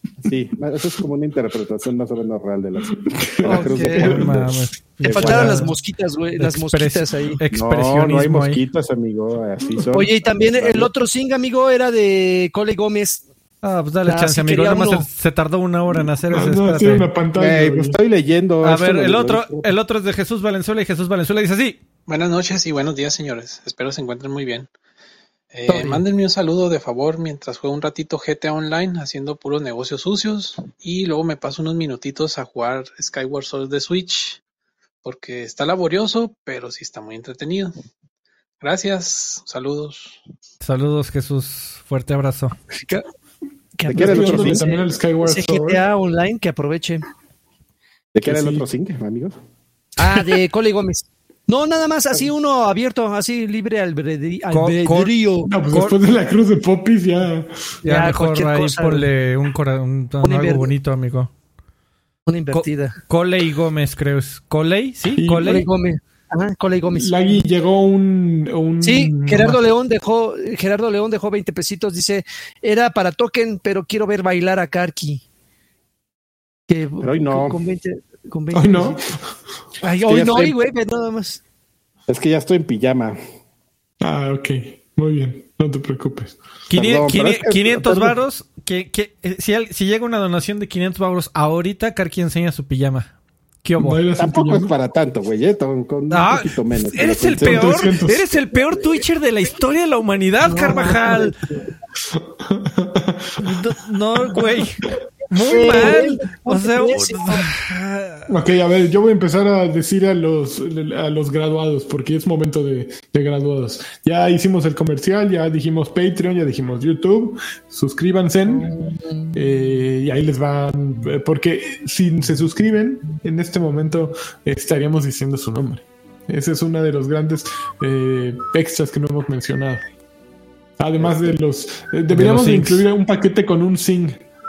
Sí, eso es como una interpretación más o menos real de la, Popis. Te faltaron las mosquitas, güey. Las mosquitas ahí. No, no hay mosquitas, amigo. Así son. Oye, y también el otro zinc, amigo, era de Cole Gómez. Ah, pues dale chance, amigo. Nada se, tardó una hora en hacer eso. No, no, una pantalla. pues estoy leyendo. A ver, el otro, el otro es de Jesús Valenzuela y Jesús Valenzuela dice así. Buenas noches y buenos días, señores. Espero se encuentren muy bien. Eh, mándenme un saludo de favor mientras juego un ratito GTA Online haciendo puros negocios sucios y luego me paso unos minutitos a jugar Skyward Sword de Switch porque está laborioso, pero sí está muy entretenido. Gracias, saludos. Saludos Jesús, fuerte abrazo. ¿De qué era el otro También el Skyward GTA Online, que aproveche. ¿De qué era el otro zinc, amigos? Ah, de Cole Gómez. No, nada más, así uno abierto, así libre albedrío. No, pues después de la cruz de Popis ya. Ya, mejor ahí ponle un, un, algo bonito, amigo. Una invertida. Cole y Gómez, creo. ¿Coley? ¿Sí? Cole y Gómez. Ajá, Cole Gómez. Lagui llegó un, un, Sí, Gerardo León dejó, Gerardo León dejó 20 pesitos, dice, era para token, pero quiero ver bailar a Karki. Que, pero hoy no. Con 20, con 20 hoy no. Ay, hoy no, güey, nada más. Es que ya estoy en pijama. Ah, ok. Muy bien. No te preocupes. 500 varos. Que, que, eh, si, si, llega una donación de 500 varos ahorita, Karki enseña su pijama. ¿Qué Tampoco es para tanto, güey, ¿eh? con, un ah, poquito menos. Eres el peor, eres el peor Twitcher de la historia de la humanidad, Carvajal. No, güey. Muy mal. O sea, ok, a ver, yo voy a empezar a decir a los, a los graduados, porque es momento de, graduados. Ya hicimos el comercial, ya dijimos Patreon, ya dijimos YouTube. Suscríbanse eh, y ahí les van. Porque si se suscriben, en este momento estaríamos diciendo su nombre. Ese es uno de los grandes eh, extras que no hemos mencionado. Además de los. Eh, deberíamos incluir un paquete con un sing